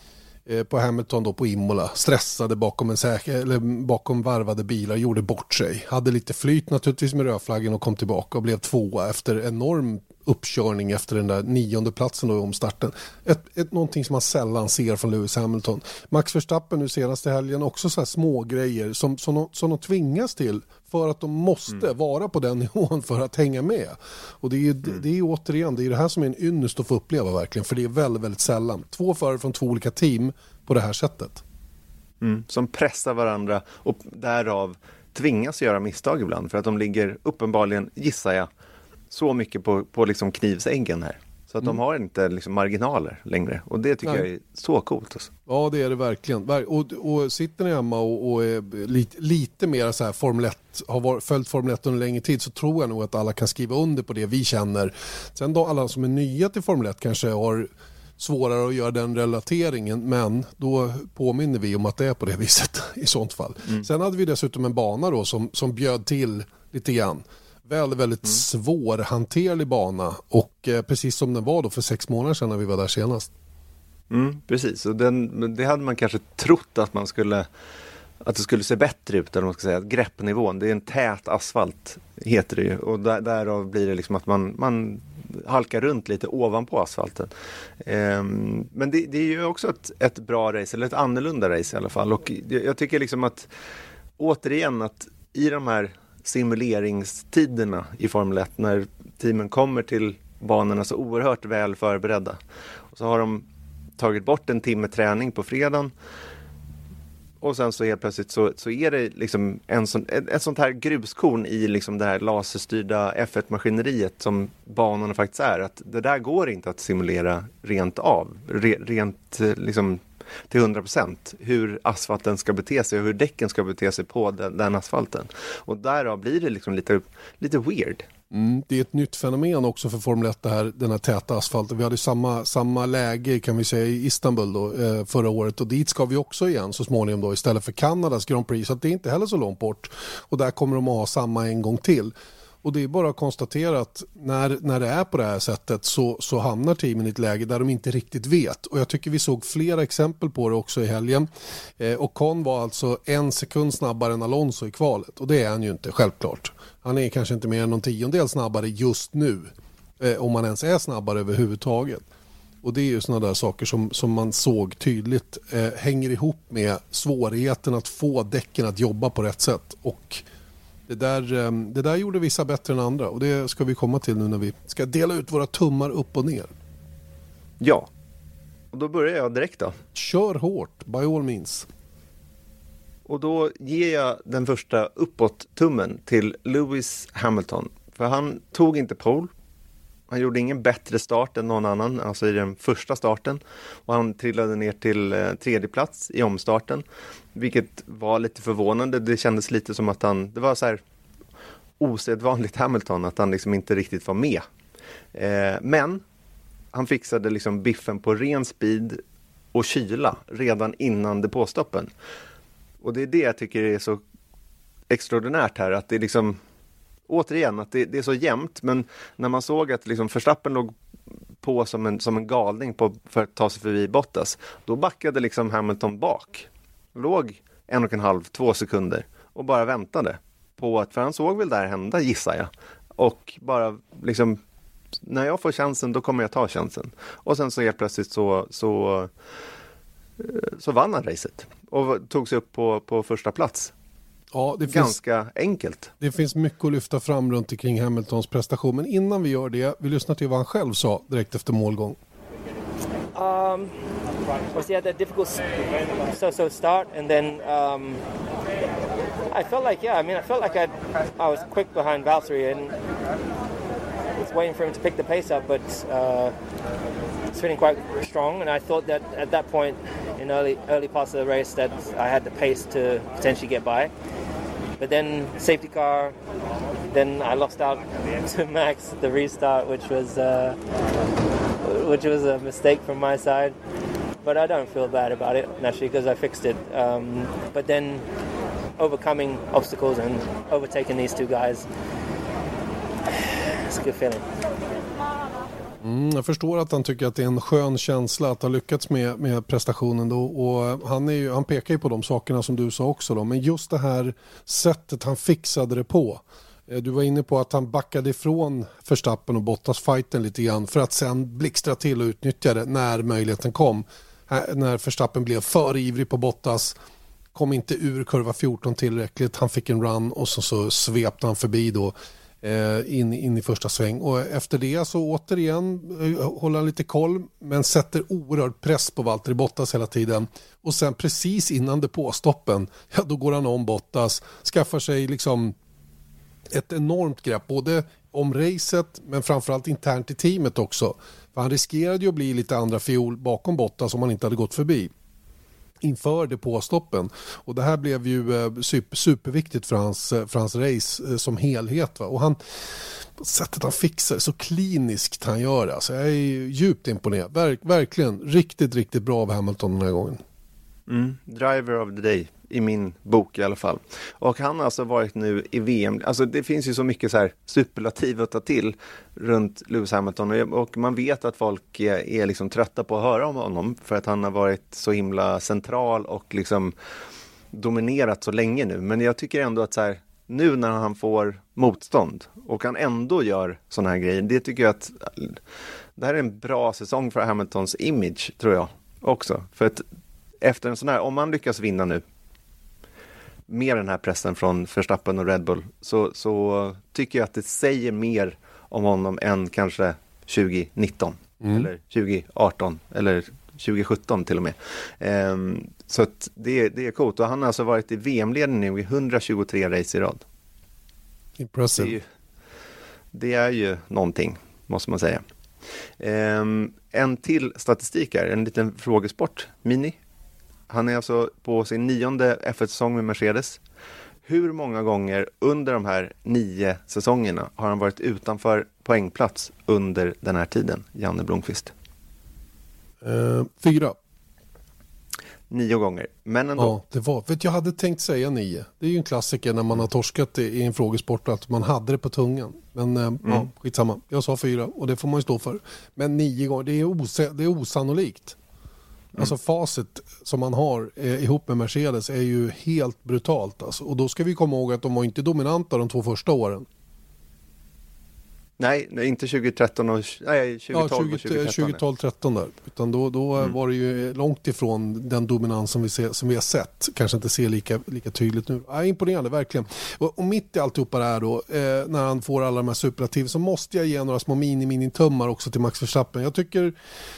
Eh, på Hamilton då på Imola. Stressade bakom, en säker, eller bakom varvade bilar, gjorde bort sig. Hade lite flyt naturligtvis med rödflaggen och kom tillbaka och blev tvåa efter enorm uppkörning efter den där nionde platsen då i omstarten. Ett, ett, någonting som man sällan ser från Lewis Hamilton. Max Verstappen nu senaste helgen också så här små grejer som, som, de, som de tvingas till för att de måste mm. vara på den nivån för att hänga med. Och det är, ju, mm. det är återigen, det är det här som är en ynnest att få uppleva verkligen, för det är väldigt, väldigt sällan. Två förare från två olika team på det här sättet. Mm. Som pressar varandra och därav tvingas göra misstag ibland för att de ligger uppenbarligen, gissar jag, så mycket på, på liksom knivsäggen här. Så att mm. de har inte liksom marginaler längre och det tycker Nej. jag är så coolt. Alltså. Ja det är det verkligen. Och, och sitter ni hemma och, och är lite, lite mer så här Formel 1, har var, följt Formel 1 under längre tid så tror jag nog att alla kan skriva under på det vi känner. Sen då alla som är nya till Formel 1 kanske har svårare att göra den relateringen men då påminner vi om att det är på det viset i sånt fall. Mm. Sen hade vi dessutom en bana då som, som bjöd till lite grann väldigt, väldigt mm. svårhanterlig bana och eh, precis som den var då för sex månader sedan när vi var där senast. Mm, precis, och den, det hade man kanske trott att man skulle att det skulle se bättre ut, eller man ska säga, greppnivån. Det är en tät asfalt, heter det ju. Och där, därav blir det liksom att man, man halkar runt lite ovanpå asfalten. Ehm, men det, det, är ju också ett, ett bra race, eller ett annorlunda race i alla fall. Och jag tycker liksom att, återigen, att i de här simuleringstiderna i Formel 1 när teamen kommer till banorna så oerhört väl förberedda. Och så har de tagit bort en timme träning på fredagen och sen så helt plötsligt så, så är det liksom en sån, ett, ett sånt här gruskorn i liksom det här laserstyrda F1-maskineriet som banorna faktiskt är. Att det där går inte att simulera rent av, re, rent eh, liksom till 100 procent hur asfalten ska bete sig och hur däcken ska bete sig på den, den asfalten. Och därav blir det liksom lite, lite weird. Mm, det är ett nytt fenomen också för Formel 1, det här, den här täta asfalten. Vi hade samma, samma läge kan vi säga i Istanbul då, eh, förra året och dit ska vi också igen så småningom då, istället för Kanadas Grand Prix. Så det är inte heller så långt bort. Och där kommer de att ha samma en gång till. Och det är bara att konstatera att när, när det är på det här sättet så, så hamnar teamen i ett läge där de inte riktigt vet. Och jag tycker vi såg flera exempel på det också i helgen. Eh, och Con var alltså en sekund snabbare än Alonso i kvalet. Och det är han ju inte, självklart. Han är kanske inte mer än någon tiondel snabbare just nu. Eh, om man ens är snabbare överhuvudtaget. Och det är ju sådana där saker som, som man såg tydligt eh, hänger ihop med svårigheten att få däcken att jobba på rätt sätt. Och det där, ehm, det där gjorde vissa bättre än andra och det ska vi komma till nu när vi ska dela ut våra tummar upp och ner. Ja, och då börjar jag direkt då. Kör hårt, by all means. Och då ger jag den första uppåt-tummen till Lewis Hamilton. För han tog inte pole. Han gjorde ingen bättre start än någon annan, alltså i den första starten. Och han trillade ner till eh, tredje plats i omstarten. Vilket var lite förvånande. Det kändes lite som att han, det var så här osedvanligt Hamilton, att han liksom inte riktigt var med. Eh, men han fixade liksom biffen på ren speed och kyla redan innan depåstoppen. Och det är det jag tycker är så extraordinärt här, att det är liksom återigen att det, det är så jämnt, men när man såg att liksom Verstappen låg på som en, som en galning på, för att ta sig förbi Bottas, då backade liksom Hamilton bak låg en och en halv, två sekunder och bara väntade på att, för han såg väl där hända gissar jag. Och bara liksom, när jag får chansen då kommer jag ta chansen. Och sen så helt plötsligt så, så, eh, så vann han racet och tog sig upp på, på första plats. Ja, det Ganska finns, enkelt. Det finns mycket att lyfta fram runt omkring Hamiltons prestation. Men innan vi gör det, vi lyssnar till vad han själv sa direkt efter målgång. Um, was he had that difficult so-so start, and then um, I felt like yeah. I mean, I felt like I I was quick behind Valtteri and was waiting for him to pick the pace up, but uh, it's feeling quite strong. And I thought that at that point in early early parts of the race that I had the pace to potentially get by. But then safety car, then I lost out to Max the restart, which was uh, which was a mistake from my side. But I don't feel bad about it naturally because I fixed it. Um, but then overcoming obstacles and overtaking these two guys, it's a good feeling. Mm, jag förstår att han tycker att det är en skön känsla att ha lyckats med, med prestationen. Då. Och han, är ju, han pekar ju på de sakerna som du sa också. Då. Men just det här sättet han fixade det på. Eh, du var inne på att han backade ifrån Förstappen och Bottas fighten lite grann för att sen blixtra till och utnyttja det när möjligheten kom. När Förstappen blev för ivrig på Bottas kom inte ur kurva 14 tillräckligt. Han fick en run och så, så svepte han förbi då Eh, in, in i första sväng. Och efter det så återigen eh, håller han lite koll men sätter oerhörd press på Valtteri Bottas hela tiden. Och sen precis innan depåstoppen, ja då går han om Bottas, skaffar sig liksom ett enormt grepp både om racet men framförallt internt i teamet också. För han riskerade ju att bli lite andra fiol bakom Bottas om han inte hade gått förbi inför depåstoppen. Och det här blev ju eh, super, superviktigt för hans, eh, för hans race eh, som helhet. Va? Och han, sättet han fixar så kliniskt han gör det. Alltså jag är djupt imponerad. Verk, verkligen riktigt, riktigt bra av Hamilton den här gången. Mm. Driver of the day i min bok i alla fall. Och han har alltså varit nu i VM, alltså det finns ju så mycket så här superlativ att ta till runt Lewis Hamilton och man vet att folk är, är liksom trötta på att höra om honom för att han har varit så himla central och liksom dominerat så länge nu. Men jag tycker ändå att så här, nu när han får motstånd och han ändå gör sådana här grejer, det tycker jag att det här är en bra säsong för Hamiltons image, tror jag också. För att efter en sån här, om man lyckas vinna nu med den här pressen från Verstappen och Red Bull så, så tycker jag att det säger mer om honom än kanske 2019 mm. eller 2018 eller 2017 till och med. Um, så det, det är coolt och han har alltså varit i VM-ledning nu i 123 race i rad. Impressive. Det är ju, det är ju någonting, måste man säga. Um, en till statistik här, en liten frågesport, Mini. Han är alltså på sin nionde F1-säsong med Mercedes. Hur många gånger under de här nio säsongerna har han varit utanför poängplats under den här tiden, Janne Blomqvist? Uh, fyra. Nio gånger, men ändå. Ja, det var, vet, jag hade tänkt säga nio. Det är ju en klassiker när man har torskat i en frågesport att man hade det på tungan. Men uh, mm. ja, skitsamma. Jag sa fyra och det får man ju stå för. Men nio gånger, det är, os det är osannolikt. Mm. Alltså facit som man har eh, ihop med Mercedes är ju helt brutalt. Alltså. Och då ska vi komma ihåg att de var inte dominanta de två första åren. Nej, inte 2013 och nej, 2012 ja, 20, och 2013. 2012 13 där. Utan då, då mm. var det ju långt ifrån den dominans som vi, ser, som vi har sett. Kanske inte ser lika, lika tydligt nu. Ja, imponerande, verkligen. Och, och mitt i alltihopa det här då, eh, när han får alla de här superlativ så måste jag ge några små mini-mini-tummar också till Max Verstappen. Jag tycker